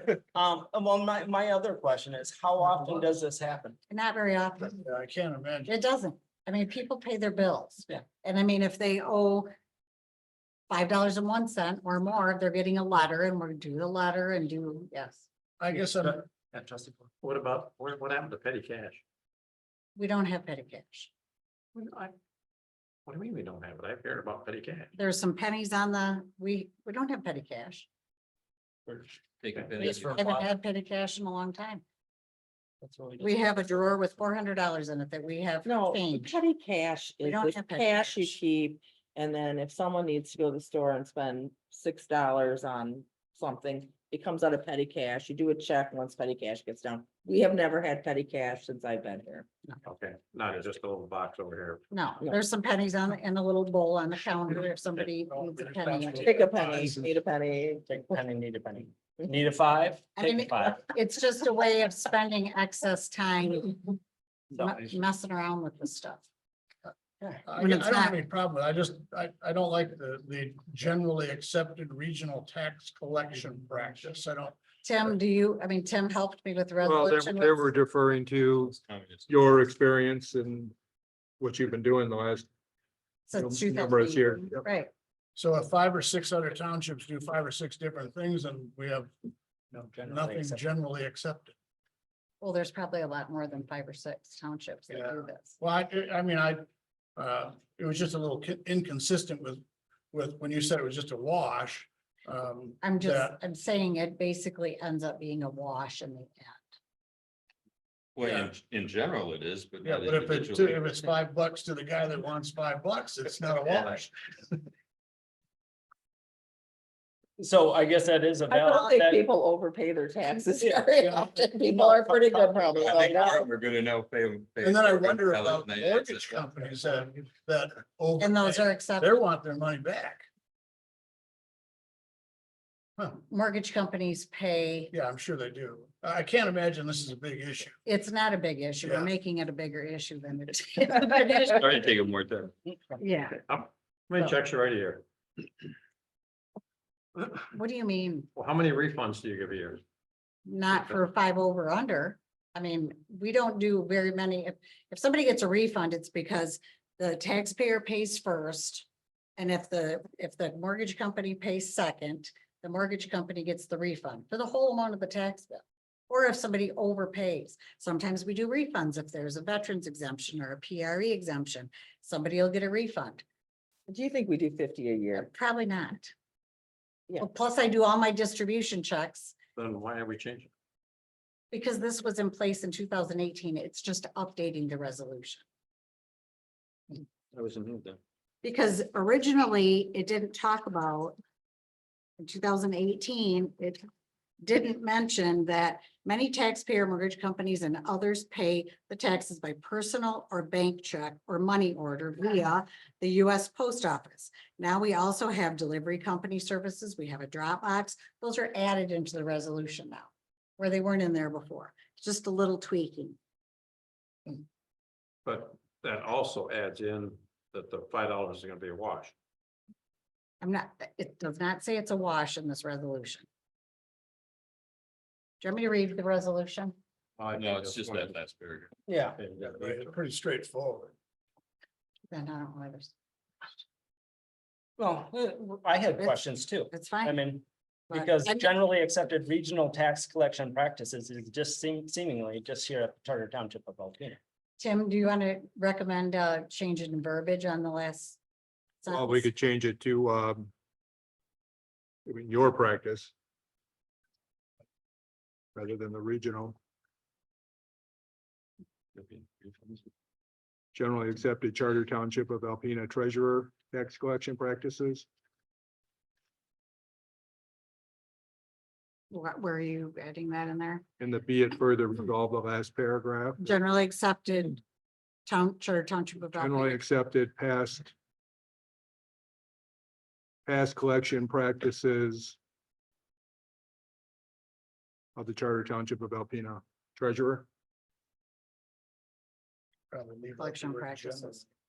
Um, well, my, my other question is, how often does this happen? Not very often. I can't imagine. It doesn't. I mean, people pay their bills. Yeah. And I mean, if they owe five dollars and one cent or more, they're getting a letter and we're do the letter and do, yes. I guess I'm, Yeah, trustee, Paul. what about, what, what happened to petty cash? We don't have petty cash. What do you mean we don't have it? I've heard about petty cash. There's some pennies on the, we, we don't have petty cash. It's We Haven't had petty cash in a long time. We have a drawer with four hundred dollars in it that we have No, the changed. petty cash We is don't the have petty cash you cash. keep. And then if someone needs to go to the store and spend six dollars on something, it comes out of petty cash. You do a check once petty cash gets down. We have never had petty cash since I've been here. Okay, not it's just a little box over here. No, No. there's some pennies on, the- in a little bowl on the counter if somebody needs a penny. Take a penny, need a penny. Take a penny, need a penny. Need a five, I take mean, a five. It's just a way of spending excess time So, me- messing around with this stuff. I I When it's don't have not- any problem. with it. I just, I, I don't like the, the generally accepted regional tax collection practice. I don't. Tim, do you, I mean, Tim helped me with the Well, they resolution. they were deferring to your experience and what you've been doing the last Since two number of years. thousand. Yep. Right, So if five or six other townships do five or six different things and we have no, generally nothing accepted. generally accepted. well, there's probably a lot more than five or six townships that do this. Well, I, I mean, I, uh, it was just a little ki- inconsistent with, with, when you said it was just a wash. Um, I'm just, Yeah. I'm saying it basically ends up being a wash in the end. Well, in, Yeah. in general it is, but. yeah, not but if it's, individually. if it's five bucks to the guy that wants five bucks, it's not a wash. So I guess that is a I don't valid, think that, people overpay their taxes Yeah, very yeah. often. People are pretty good probably. I think about it. We're gonna know. fail- fail- And then I wonder fail about and they- it's mortgage just- companies that, that. And those overpay. are They accepted. want their money back. Huh, Mortgage companies pay, yeah, I'm sure they do. I can't imagine this is a big issue. it's not a big issue. We're Yeah. making it a bigger issue than it is. Sorry to take up more time. Yeah, How many checks you write a year? what do you mean? Well, how many refunds do you give a year? not for five over under. I mean, we don't do very many. If, if somebody gets a refund, it's because the taxpayer pays first. And if the, if the mortgage company pays second, the mortgage company gets the refund for the whole amount of the tax bill. Or if somebody overpays, sometimes we do refunds if there's a veterans exemption or a PRE exemption, somebody will get a refund. Do you think we do fifty a year? Probably not. Yeah. Well, Plus I do all my distribution checks. Then why have we changed? it? Because this was in place in two thousand eighteen, it's just updating the resolution. I wasn't here then. Because originally, it didn't talk about. In two thousand eighteen, it didn't mention that many taxpayer mortgage companies and others pay the taxes by personal or bank check or money order via the US Post Office. Now we also have delivery company services, we have a drop box. those are added into the resolution now, where they weren't in there before, just a little tweaking. But that also adds in that the five dollars is gonna be a wash. I'm not, uh, it does not say it's a wash in this resolution. Do you want me to read the resolution? I think No, it's that's just what- that last period. yeah. Okay, you got It's it. Pretty straightforward. Then I don't know, if there's- Well, uh, I had questions too. that's I fine. mean, but- because and- generally accepted regional tax collection practices is just seem seemingly just here at Charter Township of Alpena. Tim, do you want to recommend uh change in verbiage on the last? Well, we sentence? could change it to, um, I mean, your practice rather than the regional, generally accepted charter township of Alpena treasurer tax collection practices. Where where are you adding that in there? And the be it further resolved, the last paragraph, Generally accepted town, charter township of. Alpena. generally accepted past past collection practices of the charter township of Alpena treasurer. Probably leave out the Collection word practices.